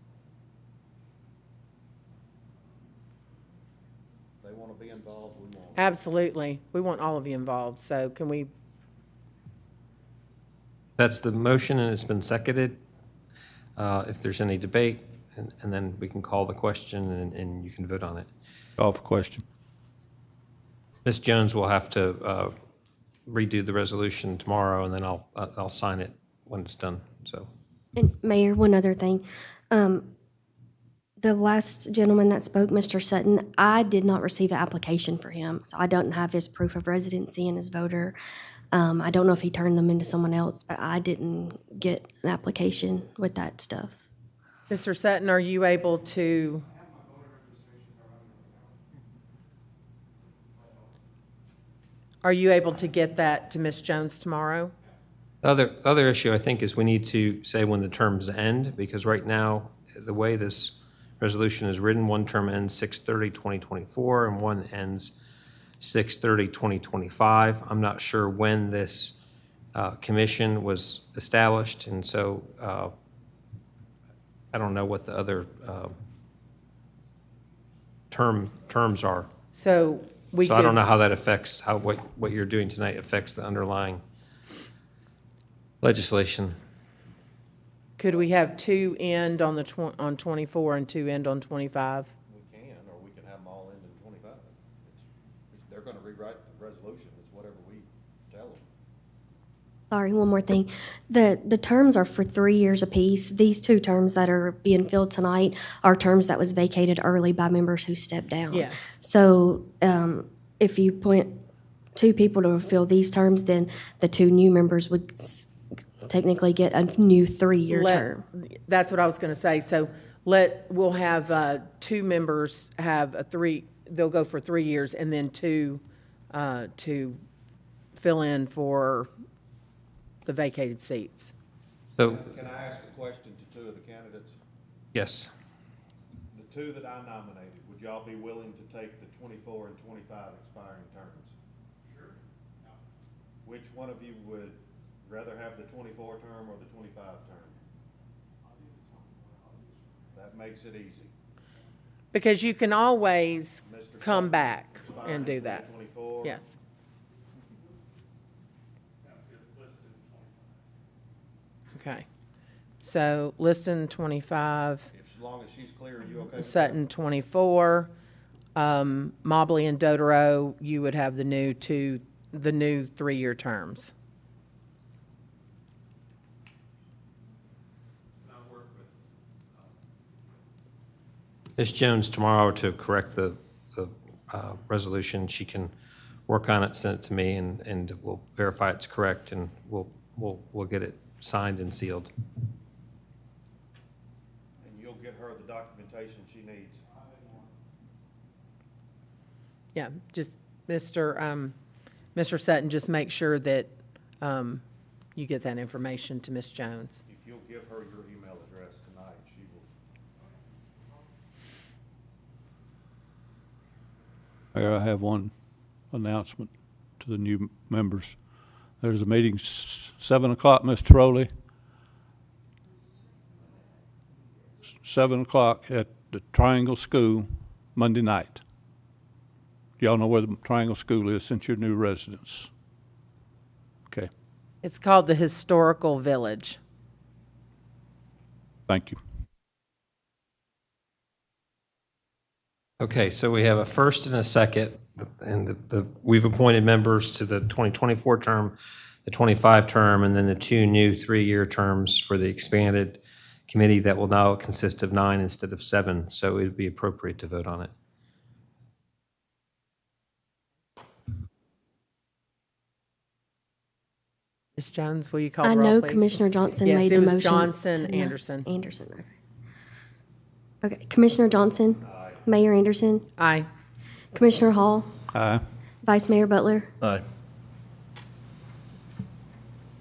They want to be involved, we want. them. Absolutely. We want all of you involved, so can we, That's the motion, and it's been seconded. Uh, If there's any debate, and and then we can call the question, and- and you can vote on it. Call for question. Ms. Jones will have to uh, redo the resolution tomorrow, and then I'll, uh, I'll sign it when it's done, so. And Mayor, one other thing. Um, The last gentleman that spoke, Mr. Sutton, I did not receive an application for him. So I don't have his proof of residency and his voter. Um, I don't know if he turned them into someone else, but I didn't get an application with that stuff. Mr. Sutton, are you able to? Are you able to get that to Ms. Jones tomorrow? The other, the other issue, I think, is we need to say when the terms end, because right now, the way this resolution is written, one term ends 6/30/2024, and one ends 6/30/2025. I'm not sure when this uh, commission was established, and so uh, I don't know what the other uh, term, terms are. So we So I don't know could, how that affects, how, what, what you're doing tonight affects the underlying legislation. could we have two end on the twen- on twenty-four and two end on twenty-five? We can, or we can have them all end in twenty-five. It's- it's- They're going to rewrite the resolution, it's whatever we tell them. Sorry, one more thing. The, the terms are for three years apiece. These two terms that are being filled tonight are terms that was vacated early by members who stepped down. Yes. So um, if you appoint two people to fill these terms, then the two new members would s- technically get a new three-year Let- term. That's what I was gonna say, so let, we'll have, uh, two members have a three, they'll go for three years, and then two, uh, to fill in for the vacated seats. So, Can I ask a question to two of the candidates? yes, The two that I nominated, would y'all be willing to take the twenty-four and twenty-five expiring terms? Sure. Which one of you would rather have the twenty-four term or the twenty-five term? That makes it easy. Because you can always Mr. come back Expiring and do for the that. Twenty-four. Yes. Okay. So Liston twenty-five, If, as long as she's clear, are you okay? with that? Sutton twenty-four, um, Mobley and Dodaro, you would have the new two, the new three-year terms. Ms. Jones tomorrow to correct the, the uh, resolution, she can work on it, send it to me, and, and we'll verify it's correct, and we'll, we'll, we'll get it signed and sealed. And you'll get her the documentation she needs. Yeah, just, Mr., um, Mr. Sutton, just make sure that, um, you get that information to Ms. Jones. If you'll give her your email address tonight, she will Mayor, I have one announcement to the new m- members. There's a meeting s- seven o'clock, Ms. Trolley. S- Seven o'clock at the Triangle School, Monday night. Y'all know where the Triangle School is since you're new residents. Okay, It's called the Historical Village. thank you. Okay, so we have a first and a second, and the, the, we've appointed members to the 2024 term, the 25 term, and then the two new three-year terms for the expanded committee that will now consist of nine instead of seven, so it'd be appropriate to vote on it. Ms. Jones, will you call I the roll, know please? Commissioner Johnson Yes, made it the was motion. Johnson, to not- Anderson. Anderson, okay. Okay, Commissioner Johnson? Mayor Anderson? Aye. Commissioner Hall? Aye. Vice Mayor Butler? Aye.